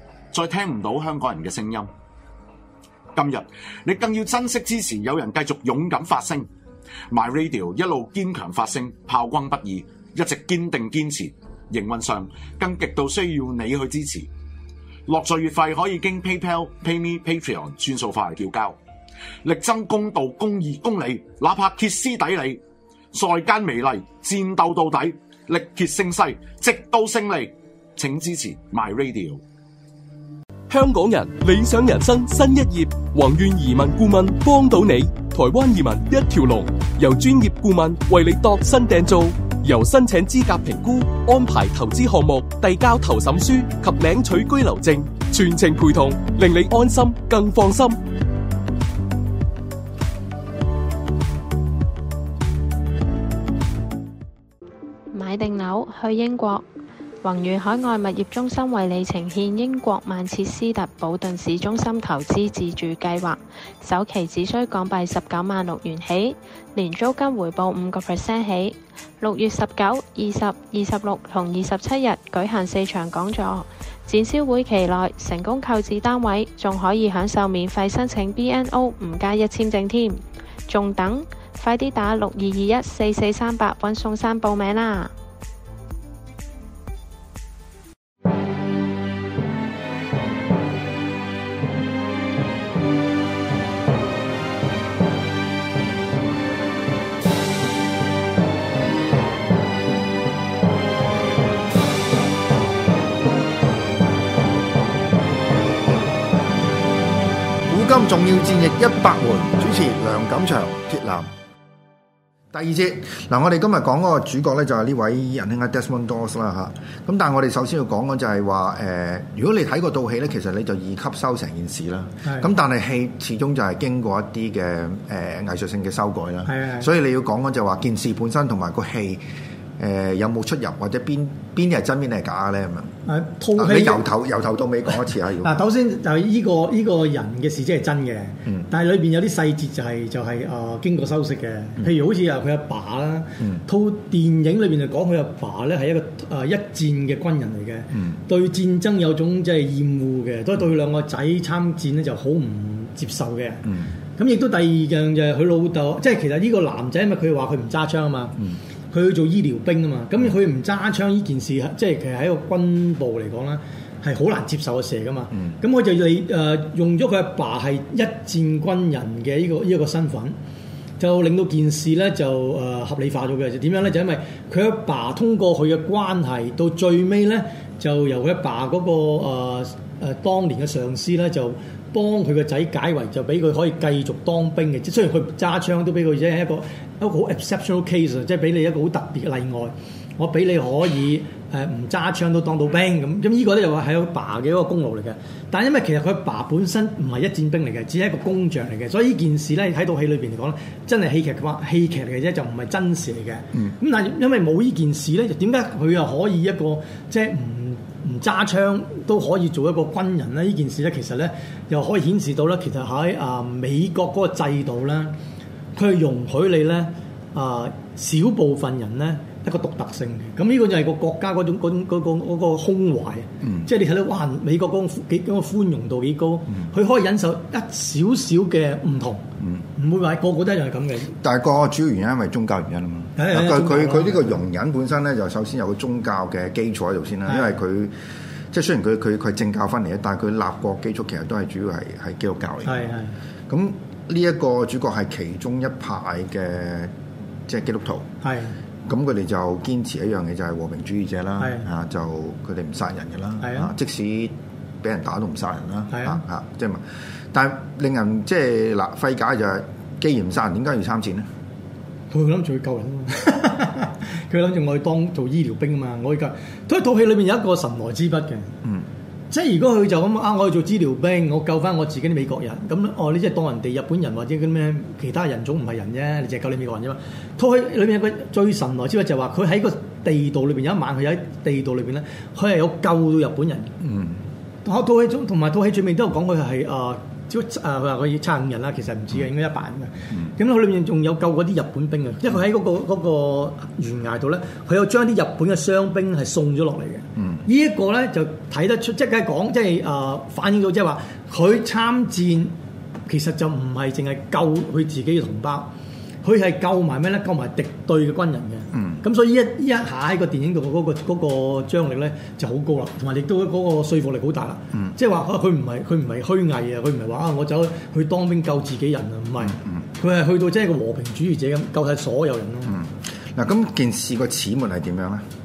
再聽唔到香港人嘅聲音。今日你更要珍惜支持有人繼續勇敢發聲，My Radio 一路堅強發聲，炮轟不已，一直堅定堅持。營運上更極度需要你去支持。落座月費可以經 PayPal、PayMe、Patreon 轉數化嚟繳交，力爭公道、公義、公理，哪怕歇斯底里，在艱微泥戰鬥到底，力竭聲勢，直到勝利。請支持 My Radio。香港人理想人生新一頁，宏願移民顧問幫到你，台灣移民一條龍，由專業顧問為你度身訂造，由申請資格評估、安排投資項目、遞交投審書及領取居留證，全程陪同，令你安心更放心。買定樓去英國，宏遠海外物業中心為你呈現英國曼徹斯特保頓市中心投資自住計劃，首期只需港幣十九萬六元起，年租金回報五個 percent 起。六月十九、二十、二十六同二十七日舉行四場講座，展銷會期內成功購置單位，仲可以享受免費申請 BNO 五加一簽證添。仲等？快啲打六二二一四四三八揾宋生報名啦！古今重要戰役一百回，主持梁錦祥、鐵男。第二節嗱，我哋今日講嗰個主角咧就係呢位仁兄阿啊 Desmond Doss 啦嚇。咁但係我哋首先要講嘅就係話誒，如果你睇過套戲咧，其實你就易吸收成件事啦。係咁但係戲始終就係經過一啲嘅誒藝術性嘅修改啦。係係所以你要講嘅就係話件事本身同埋個戲誒有冇出入，或者邊邊啲係真邊啲係假咧咁啊，套樣。戲你由頭由頭到尾講一次啊！要嗱，首先就係依、個依、個人嘅事即係真嘅，嗯但係裏邊有啲細節就係、就係、呃經過修飾嘅，譬如好似啊佢阿爸啦，嗯套電影裏邊就講佢阿爸咧係一個誒、呃一戰嘅軍人嚟嘅，嗯對戰爭有種即係厭惡嘅，都係對佢兩個仔參戰咧就好唔接受嘅。嗯咁亦都第二樣就係佢老豆，即係其實呢個男仔，因為佢話佢唔揸槍啊嘛，嗯佢、去做醫療兵啊嘛，咁佢唔揸槍呢件事，即係其實喺一個軍部嚟講啦，係好難接受嘅事嚟噶嘛。嗯咁佢、就嚟誒、呃用咗佢阿爸係一戰軍人嘅呢、個呢一、個身份。就令到件事咧就誒、呃合理化咗嘅，就點樣咧？就因為佢阿爸通過佢嘅關係，到最尾咧就由佢阿爸嗰、個誒誒、呃當年嘅上司咧就幫佢個仔解圍，就俾佢可以繼續當兵嘅。即係雖然佢唔揸槍都俾佢，即係一個一個好 exceptional case 啊，即係俾你一個好特別嘅例外。我俾你可以誒唔揸槍都當到兵咁，咁呢個咧就話係佢爸嘅一個功勞嚟嘅。但係因為其實佢爸本身唔係一戰兵嚟嘅，只係一個工匠嚟嘅，所以呢件事咧喺套戲裏邊嚟講咧，真係戲劇化戲劇嚟嘅啫，就唔係真事嚟嘅。咁、但係因為冇呢件事咧，就點解佢又可以一個即係唔唔揸槍都可以做一個軍人咧？呢件事咧其實咧又可以顯示到咧，其實喺啊、美國嗰個制度啦。佢係容許你咧啊、少部分人咧一個獨特性嘅，咁呢個就係個國家嗰種嗰種嗰個嗰個胸懷，即係你睇到哇美國嗰種幾嗰個寬容度幾高，佢、可以忍受一少少嘅唔同，唔、會話個個都一樣係咁嘅。但係個主要原因係因為宗教原因啊嘛。係係佢宗教佢啦佢呢個容忍本身咧，就首先有個宗教嘅基礎喺度先啦。係因為佢即係雖然佢佢佢係政教分離，但係佢立國基礎其實都係主要係係基督教嚟嘅。係係咁呢一個主角係其中一派嘅即係基督徒。係咁佢哋就堅持一樣嘢就係和平主義者啦，係啊就佢哋唔殺人嘅啦，係啊即使俾人打都唔殺人啦，係啊啊即係嘛但係令人即係嗱費解就係，既然唔殺人，點解要參戰呢？佢諗住去救人啊嘛， 佢諗住我去當做醫療兵啊嘛，我去救。所以套戲裏面有一個神來之筆嘅。嗯。即係如果佢就咁啊，我去做治療兵，我救翻我自己啲美國人，咁哦，你即係當人哋日本人或者嗰啲咩其他人種唔係人啫，你淨係救你美國人啫嘛。套戲裏面有個最神來之筆就係話，佢喺個地道裏邊有一晚，佢喺地道裏邊咧，佢係有救到日本人。嗯套套戲中同埋套戲最尾都有講佢係誒只不啊，佢話佢要差五人啦，其實唔止嘅，應該一百人嘅。咁佢裏面仲有救嗰啲日本兵嘅，因為佢喺嗰個嗰個懸崖度咧，佢有將啲日本嘅傷兵係送咗落嚟嘅。嗯呢一個咧就睇得出，即係講即係啊，反映到即係話佢參戰其實就唔係淨係救佢自己嘅同胞，佢係救埋咩咧？救埋敵對嘅軍人嘅。嗯咁所以一一下喺個電影度嗰、個嗰、個張力咧就好高啦，同埋亦都嗰個說服力好大啦。嗯即係話啊佢唔係佢唔係虛偽啊，佢唔係話啊我走去當兵救自己人啊，唔嗯係，佢係去到即係個和平主義者咁救晒所有人嗯咯。嗱，咁件事個始末係點樣咧？